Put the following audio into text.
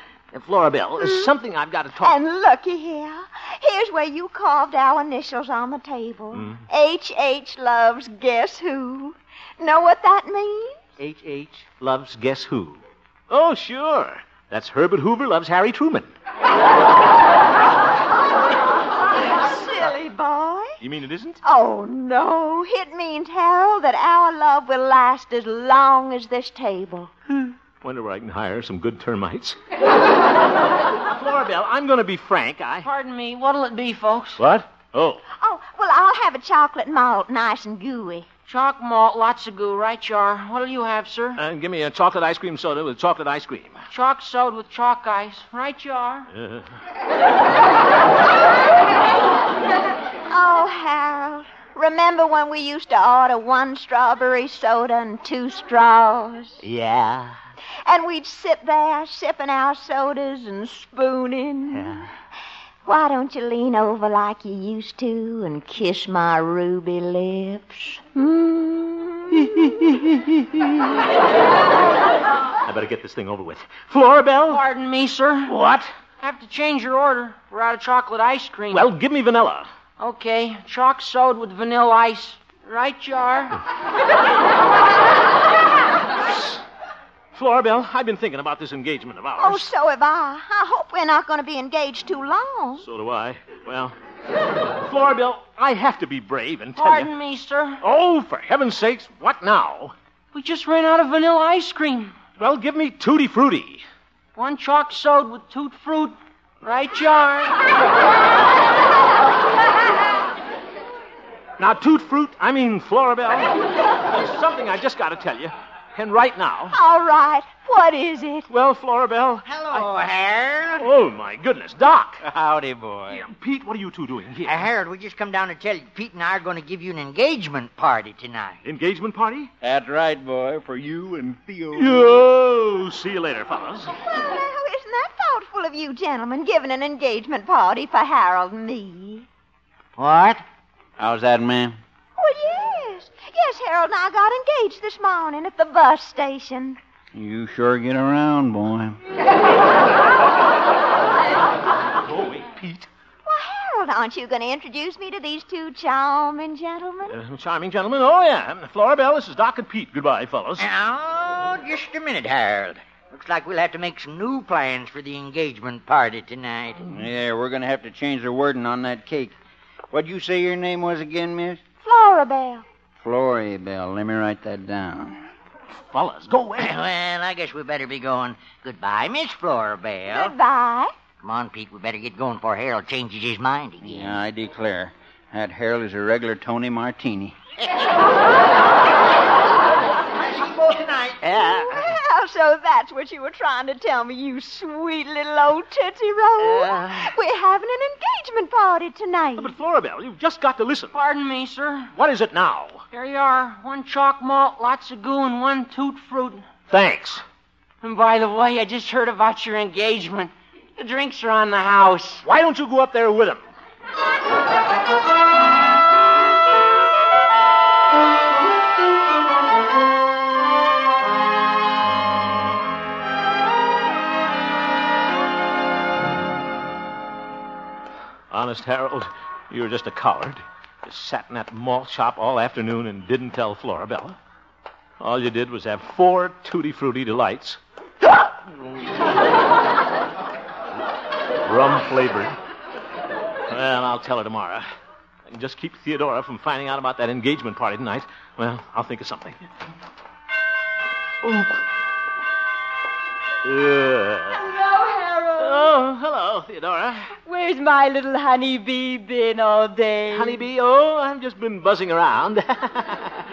And Florabelle, there's something I've got to talk. And looky here, here's where you carved our initials on the table. Mm. H H loves guess who. Know what that means? H.H. loves Guess Who. Oh, sure. That's Herbert Hoover loves Harry Truman. Oh, Silly boy. You mean it isn't? Oh, no. It means, Harold, that our love will last as long as this table. Wonder where I can hire some good termites. Florabelle, I'm going to be frank. I. Pardon me, what'll it be, folks? What? Oh, Oh, well, I'll have a chocolate malt, nice and gooey. Chalk malt, lots of goo, right, Char? What'll you have, sir? and give me a chocolate ice cream soda with chocolate ice cream. Chalk sewed with chalk ice, right, Char? Uh, Oh, Harold, remember when we used to order one strawberry soda and two straws? yeah. And we'd sit there sipping our sodas and spooning. Why don't you lean over like you used to and kiss my ruby lips? Oh, I better get this thing over with. Florabelle? Pardon me, sir. What? Have to change your order. We're out of chocolate ice cream. Well, give me vanilla. Okay, chalk sewed with vanilla ice, right, Char? Florabelle, I've been thinking about this engagement of Oh, ours. so have I. I hope we're not going to be engaged too long. So do I. Well, Florabelle, I have to be brave and tell Pardon you. me, sir. Oh, for heaven's sakes, what now? We just ran out of vanilla ice cream. Well, give me Tutti Frutti. One chalk sewed with toot fruit. Right, Jar. Now, Toot Fruit, I mean Florabelle. There's something I just got to tell you. And right now. All right. What is it? Well, Florabelle. Hello, Harold. Oh, my goodness, Doc. Howdy, boy. Uh, Pete, what are you two doing here? Harold, we just come down to tell you Pete and I are going to give you an engagement party tonight. Engagement party? That's right, boy, for you and Theo. Yo, see you later, fellas. Oh, isn't that thoughtful of you gentlemen giving an engagement party for Harold and me? What? How's that, ma'am? Well, yes. Yes, Harold and I got engaged this morning at the bus station. You sure get around, boy. Oh, wait, Pete. Well, Harold, aren't you going to introduce me to these two charming gentlemen? Uh, charming gentlemen. Oh, yeah. Florabelle, this is Doc and Pete. Goodbye, fellas. Now, just a minute, Harold. Looks like we'll have to make some new plans for the engagement party tonight. Yeah, we're going to have to change the wording on that cake. What'd you say your name was again, miss? Florabelle. Floribel. Let me write that down. Fellas, go away. well, I guess we better be going. Goodbye, Miss Florabelle. Goodbye. Come on, Pete. We better get going before Harold changes his mind again. Yeah, I declare. That Harold is a regular Tony Martini. both tonight. Well, so that's what you were trying to tell me, you sweet little old Tootsie Roll. Uh. We're having an engagement party tonight. But Florabelle, you've just got to listen. Pardon me, sir. What is it now? Here you are. One chalk malt, lots of goo, and one toot fruit. Thanks. And by the way, I just heard about your engagement. The drinks are on the house. Why don't you go up there with him? Honest, Harold, you were just a coward. You sat in that malt shop all afternoon and didn't tell Florabella. All you did was have four Tutti Frutti delights. Rum flavored. Well, I'll tell her tomorrow. I can just keep Theodora from finding out about that engagement party tonight. Well, I'll think of something. Oh. Yeah. Hello, Harold. Oh, hello, Theodora. Where's my little honeybee been all day? Honeybee, oh, I've just been buzzing around.